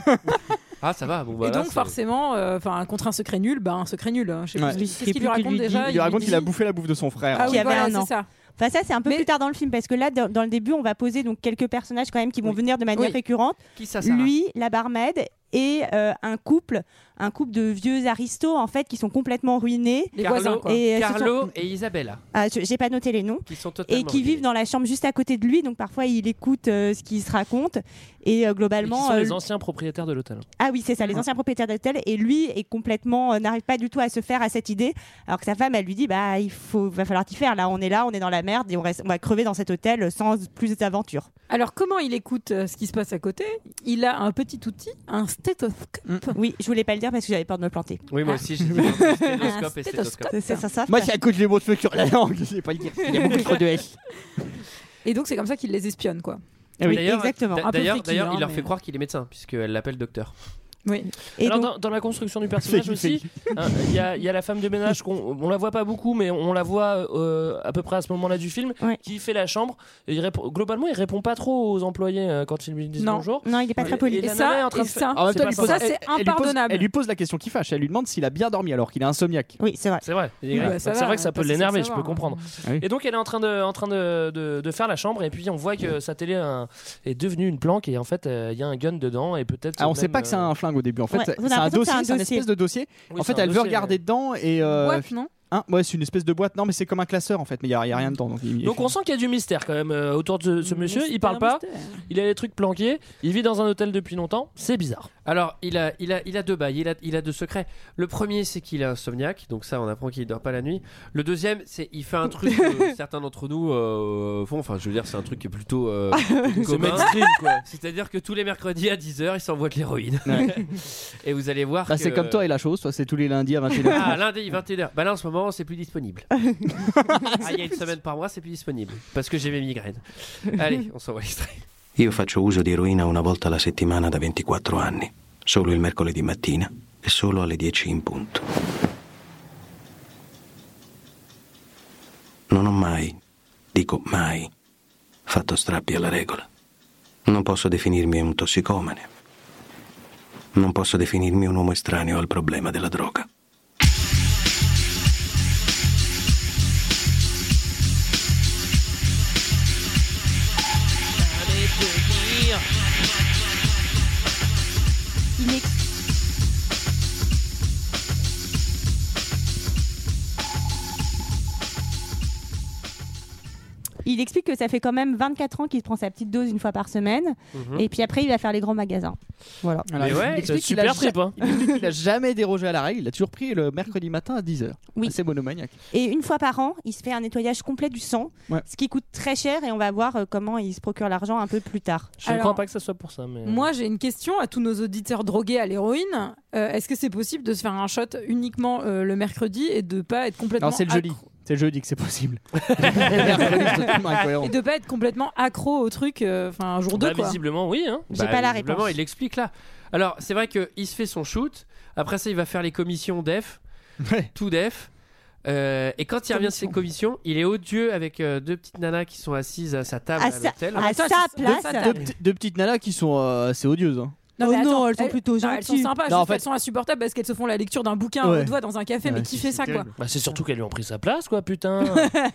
ah, ça va, bon bah. Et là, donc c'est- forcément, euh, enfin contre un secret nul, bah un secret nul. hein. Je sais Ouais. plus ce qu'il- qu'est-ce qu'il Il lui raconte déjà. Il lui raconte dit- qu'il a bouffé la bouffe de son frère. Ah Qui oui, avait voilà, un an. c'est ça. Enfin, ça, c'est un peu plus tard dans le film, parce que là, dans, dans le début, on va poser donc quelques personnages quand même qui vont venir de manière Oui. récurrente. Qui ça, Sarah Lui, la barmaid et euh, un couple, un couple de vieux aristos en fait qui sont complètement ruinés. Carlo, Et, euh, ce Carlo sont- et Isabella, Ah, je- j'ai pas noté les noms qui sont totalement et qui ruinés. vivent dans la chambre juste à côté de lui. Donc parfois il écoute euh, ce qu'il se raconte et euh, Qui globalement. sont euh, les anciens propriétaires de l'hôtel. ah oui, c'est ça, les anciens propriétaires d'hôtel. Et lui est complètement, euh, n'arrive pas du tout à se faire à cette idée. Alors que sa femme, elle lui dit, bah, il faut, va falloir t'y faire. Là, on est là, on est dans la merde et on, reste- on va crever dans cet hôtel sans plus d'aventure. Alors, comment il écoute euh, ce qui se passe à côté Il a un petit outil, un stéthoscope. Oui, je voulais pas le dire parce que j'avais peur de me planter. Oui, moi aussi, j'ai dit stéthoscope et stéthoscope. C'est ça, ça. Moi, c'est à cause des mots de feu sur la langue, je sais pas le dire. Il y a beaucoup trop de S. Et donc, c'est comme ça qu'il les espionne, quoi. Oui, D'ailleurs, exactement. d'a- Un peu D'ailleurs, freaky, d'ailleurs, hein, il leur mais- fait croire qu'il est médecin, puisqu'elle l'appelle docteur. Oui. Et Alors, donc- dans, dans la construction du personnage Fake, aussi, hein, il y, a- il y a la femme de ménage qu'on on la voit pas beaucoup, mais on la voit euh, à peu près à ce moment-là du film, Ouais. qui fait la chambre. Et il répond- globalement, il répond pas trop aux employés euh, quand ils lui disent Non. bonjour. Non, il est pas très poli. Et Et la nana est ça, en train et de faire- ça, En même C'est pas temps, il lui ça. pose- Ça, elle- c'est elle lui pose- impardonnable. Elle lui pose la question qui fâche. Elle lui demande s'il a bien dormi alors qu'il a un somniac. Oui, c'est vrai. C'est vrai. Il est Oui, grave. bah, ça c'est va, vrai que ça peut pas censé l'énerver, je savoir, peux hein. comprendre. Ah oui. Et donc elle est en train de, en train de, de- de faire la chambre et puis on voit que sa télé euh, est devenue une planque et en fait euh, il y a un gun dedans et peut-être. Ah, on même, sait pas que c'est euh, un flingue au début. En fait, Ouais, on a c'est un l'impression que dossier, c'est un c'est une dossier. espèce de dossier. oui, en c'est fait, un elle veut dossier, regarder mais- dedans et. euh, Boîte, non hein, ouais, c'est une espèce de boîte. Non, mais c'est comme un classeur en fait. Mais il y, a- il y a rien dedans. Donc, il- Donc on sent qu'il y a du mystère quand même euh, autour de Mm, ce, ce monsieur. Il parle pas, Mystère. il a des trucs planqués, il vit dans un hôtel depuis longtemps. C'est bizarre. Alors, il a, il a, il a deux bails, il a, il a deux secrets. Le premier, c'est qu'il a un somniac, donc ça, on apprend qu'il dort pas la nuit. Le deuxième, c'est il fait un truc que certains d'entre nous euh, font. Enfin, je veux dire, c'est un truc qui est plutôt euh, commun. C'est-à-dire que tous les mercredis à 10h, il s'envoie de l'héroïne. Ouais. et vous allez voir. Bah, c'est que- comme toi et la chose. Toi, c'est tous les lundis à 21h. Ah, lundi 21h. Bah là, en ce moment, c'est plus disponible. Ah, Il y a une semaine par mois, c'est plus disponible. Parce que j'ai mes migraines. Allez, on s'envoie l'extrait. Io faccio uso di eroina una volta alla settimana da 24 anni, solo il mercoledì mattina e solo alle 10 in punto. Non ho mai, dico mai, fatto strappi alla regola. Non posso definirmi un tossicomane. Non posso definirmi un uomo estraneo al problema della droga. Il est- Il explique que ça fait quand même 24 ans qu'il prend sa petite dose une fois par semaine. Et puis après, il va faire les grands magasins. Voilà. Mais ouais, il C'est explique qu'il a, super ja- trip. Hein. il explique qu'il a jamais dérogé à la règle. Il a toujours pris le mercredi matin à 10h. Oui. C'est monomaniaque. Et une fois par an, il se fait un nettoyage complet du sang, Ouais. ce qui coûte très cher. Et on va voir euh, comment il se procure l'argent un peu plus tard. Je ne Alors, crois pas que ça soit pour ça. Mais... Moi, j'ai une question à tous nos auditeurs drogués à l'héroïne. Euh, Est-ce que c'est possible de se faire un shot uniquement euh, le mercredi et de pas être complètement Non, c'est le jeudi. accro- C'est le jeudi que c'est possible. Mercredi, c'est totalement incohérent. et de pas être complètement accro au truc, euh, enfin un jour Bah, deux quoi. visiblement, oui. hein. J'ai pas la Bah, visiblement, réponse. il l'explique là. Alors, c'est vrai qu'il se fait son shoot. Après ça, il va faire les commissions def, Ouais. tout def. Euh, et quand il revient de ses commissions, il est odieux avec euh, deux petites nanas qui sont assises à sa table à, À sa, Ah, bah, Ah. l'hôtel. à Attends, sa c'est- place, ça Deux, p'ti- deux petites nanas qui sont euh, assez odieuses. hein. Oh mais non, elles sont plutôt non, Elles sont gentilles. sympas, Non, juste en fait- elles sont insupportables parce qu'elles se font la lecture d'un bouquin Ouais. au doigt dans un café, mais Ouais, qui c'est- fait c'est ça quoi terrible. Bah, c'est surtout qu'elle lui a pris sa place, quoi, putain. Non,